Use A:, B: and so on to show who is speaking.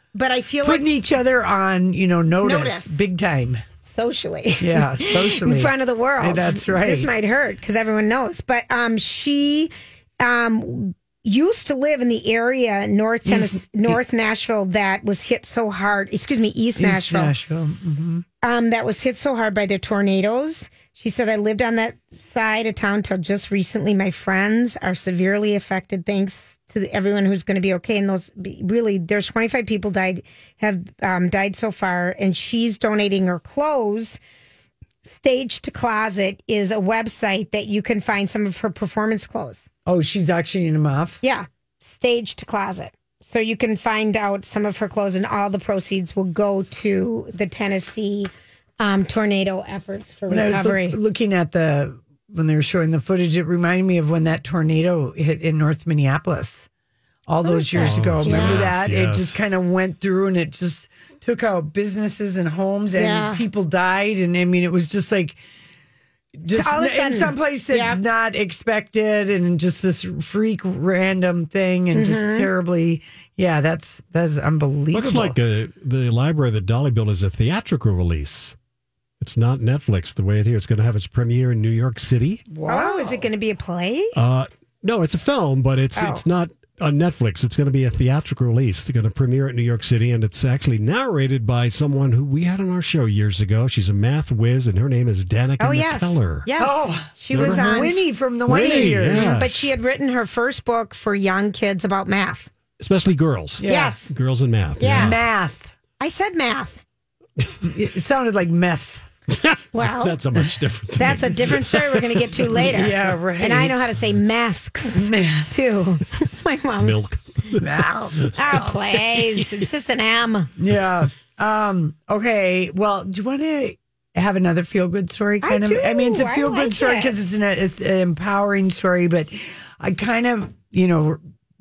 A: But I feel
B: putting
A: like
B: each other on, you know, notice,
A: Notice.
B: big time.
A: socially.
B: Yeah, socially.
A: in front of the world.
B: Hey, that's right.
A: This might hurt because everyone knows. But um, she um, used to live in the area north Tennessee, North Nashville that was hit so hard. Excuse me, East,
B: East
A: Nashville.
B: Nashville. hmm
A: um, that was hit so hard by the tornadoes. She said, I lived on that side of town till just recently. My friends are severely affected. Thanks to the- everyone who's going to be okay. And those really, there's 25 people died, have um, died so far. And she's donating her clothes. Stage to Closet is a website that you can find some of her performance clothes.
B: Oh, she's auctioning them off.
A: Yeah, stage to closet. So you can find out some of her clothes, and all the proceeds will go to the Tennessee um, tornado efforts for
B: When I was loo-
A: recovery.
B: looking at the when they were showing the footage, it reminded me of when that tornado hit in North Minneapolis all those years
C: that?
B: ago.
C: Oh,
B: Remember
C: yes,
B: that?
C: yes.
B: It just kind of went through and it just took out businesses and homes and
A: Yeah.
B: people died. And I mean, it was just like just
A: All of a
B: n- in
A: sudden.
B: some place that's
A: Yeah.
B: not expected and just this freak random thing and just
A: Mhm.
B: terribly yeah that's that's unbelievable
C: Looks like uh, the library that Dolly built is a theatrical release. It's not Netflix the way it here. It's going to have its premiere in New York City.
A: Oh, is it going to be a play?
C: Uh, no, it's a film, but it's
A: Oh.
C: it's not on Netflix. It's going to be a theatrical release. It's going to premiere at New York City, and it's actually narrated by someone who we had on our show years ago. She's a math whiz, and her name is Danica
A: Oh yes,
C: McKellar.
A: yes.
B: Oh,
A: she
C: Remember
A: was uh,
C: her?
A: on
B: Winnie from the
C: Winnie,
B: Winnie years.
C: yeah.
A: but she had written her first book for young kids about math.
C: Especially girls.
B: Yeah.
A: Yes,
C: Girls in math.
A: Yeah.
B: math
A: I said math.
B: it sounded like meth
A: Well,
C: That's a much different thing.
A: that's a different story we're going to get to later.
B: Yeah, right.
A: And I know how to say masks
B: Math.
A: too. My mom.
C: Milk.
B: Mouth.
A: Oh, please. It's just an M.
B: yeah um okay well do you want to have another feel good story
A: I
B: kind of
A: do.
B: i mean it's a
A: I
B: feel good
A: like
B: story
A: it.
B: because it's an, it's an empowering story but i kind of you know